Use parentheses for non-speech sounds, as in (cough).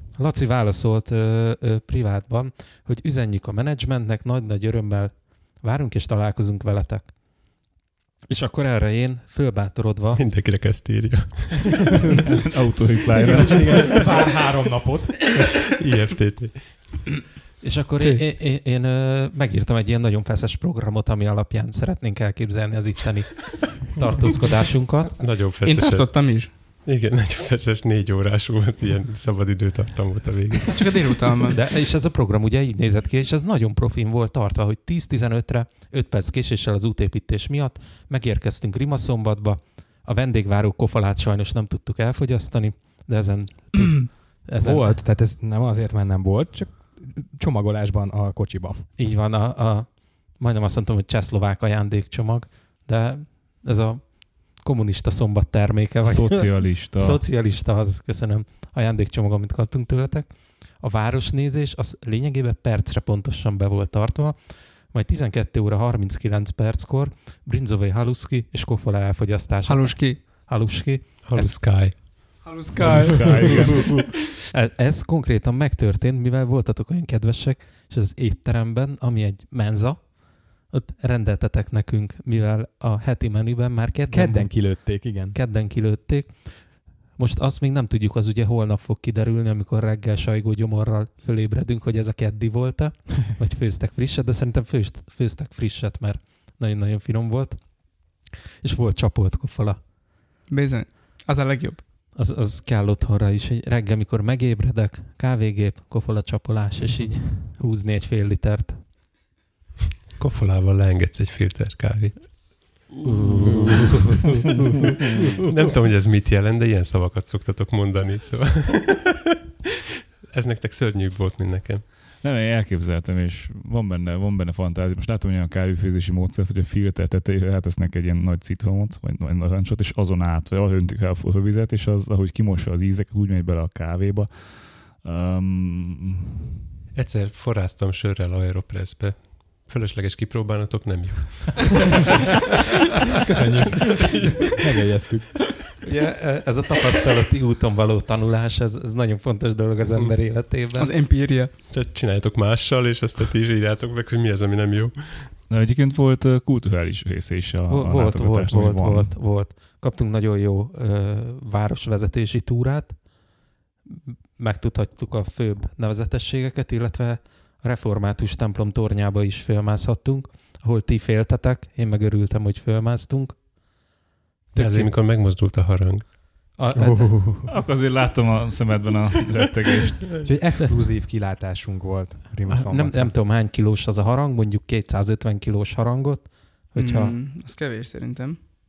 Laci válaszolt ö, ö, privátban, hogy üzenjük a menedzsmentnek, nagy-nagy örömmel várunk és találkozunk veletek. És akkor erre én (laughs) fölbátorodva, Mindenkinek ezt (laughs) írja. Autoreply-ra. vár három napot. IFTT. és akkor én, én, én, én ö, megírtam egy ilyen nagyon feszes programot, ami alapján szeretnénk elképzelni az itteni tartózkodásunkat. Nagyon Én feszes. tartottam is. Igen, nagyon feszes négy órás volt, ilyen szabadidőtartam volt a végén. Hát Csak a délután van. De, és ez a program ugye így nézett ki, és ez nagyon profin volt tartva, hogy 10-15-re, 5 perc késéssel az útépítés miatt megérkeztünk Rimaszombatba, a vendégváró kofalát sajnos nem tudtuk elfogyasztani, de ezen... Mm, ezen Volt, tehát ez nem azért, mert nem volt, csak csomagolásban a kocsiban. Így van, a, a, majdnem azt mondtam, hogy csehszlovák ajándékcsomag, de ez a kommunista szombat terméke. Vagy Szocialista. Szocialista, az, köszönöm. Ajándékcsomag, amit kaptunk tőletek. A városnézés az lényegében percre pontosan be volt tartva, majd 12 óra 39 perckor Brinzovai Haluszki és Kofola elfogyasztása. Haluski. Haluski. Hello Sky. Haluszkál. E- Ez konkrétan megtörtént, mivel voltatok olyan kedvesek, és az étteremben, ami egy menza, ott rendeltetek nekünk, mivel a heti menüben már kedden, Kedden kilőtték, igen. kedden kilőtték. Most azt még nem tudjuk, az ugye holnap fog kiderülni, amikor reggel sajgó gyomorral fölébredünk, hogy ez a keddi volt-e, vagy főztek frisset, de szerintem főzt, főztek frisset, mert nagyon-nagyon finom volt. És volt csapolt kofala. Bizony. Az a legjobb. az, az kell otthonra is, hogy reggel, mikor megébredek, kávégép, kofola csapolás, és így húzni egy fél litert. Kofolával leengedsz egy filter kávét. Nem tudom, hogy ez mit jelent, de ilyen szavakat szoktatok mondani, szóval... ez nektek szörnyűbb volt, mint nekem. Nem, én elképzeltem, és van benne, van benne fantázia. Most látom olyan kávéfőzési módszert, hogy a filter tetejére eltesznek egy ilyen nagy citromot, vagy nagy narancsot, és azon át, vagy azon öntik el a forróvizet, és az, ahogy kimossa az ízeket, úgy megy bele a kávéba. Um, Egyszer forráztam sörrel Aeropressbe. Fölösleges kipróbálnatok, nem jó. Köszönjük. Megjegyeztük. Ugye e, ez a tapasztalati úton való tanulás, ez, ez nagyon fontos dolog Mhm. az ember életében. Az empíria. Tehát csináljátok mással, és aztán ti is írjátok meg, hogy mi az, ami nem jó. de egyébként volt ö, kulturális része is a, Vol- Volt, a volt, látogatásnak, volt, hogy van. volt, volt. Kaptunk nagyon jó ö, városvezetési túrát, megtudhattuk a főbb nevezetességeket, illetve a református templom tornyába is fölmászhattunk, ahol ti féltetek, én meg örültem, hogy fölmásztunk. De azért, mikor megmozdult a harang. A, Oh. Hát, Akkor azért láttam a szemedben a rettegést. Úgyhogy exkluzív kilátásunk volt Rima Hát Nem, szombaton. nem tudom hány kilós az a harang, mondjuk 250 kilós harangot, hogyha mm. Mm, az kevés szerintem.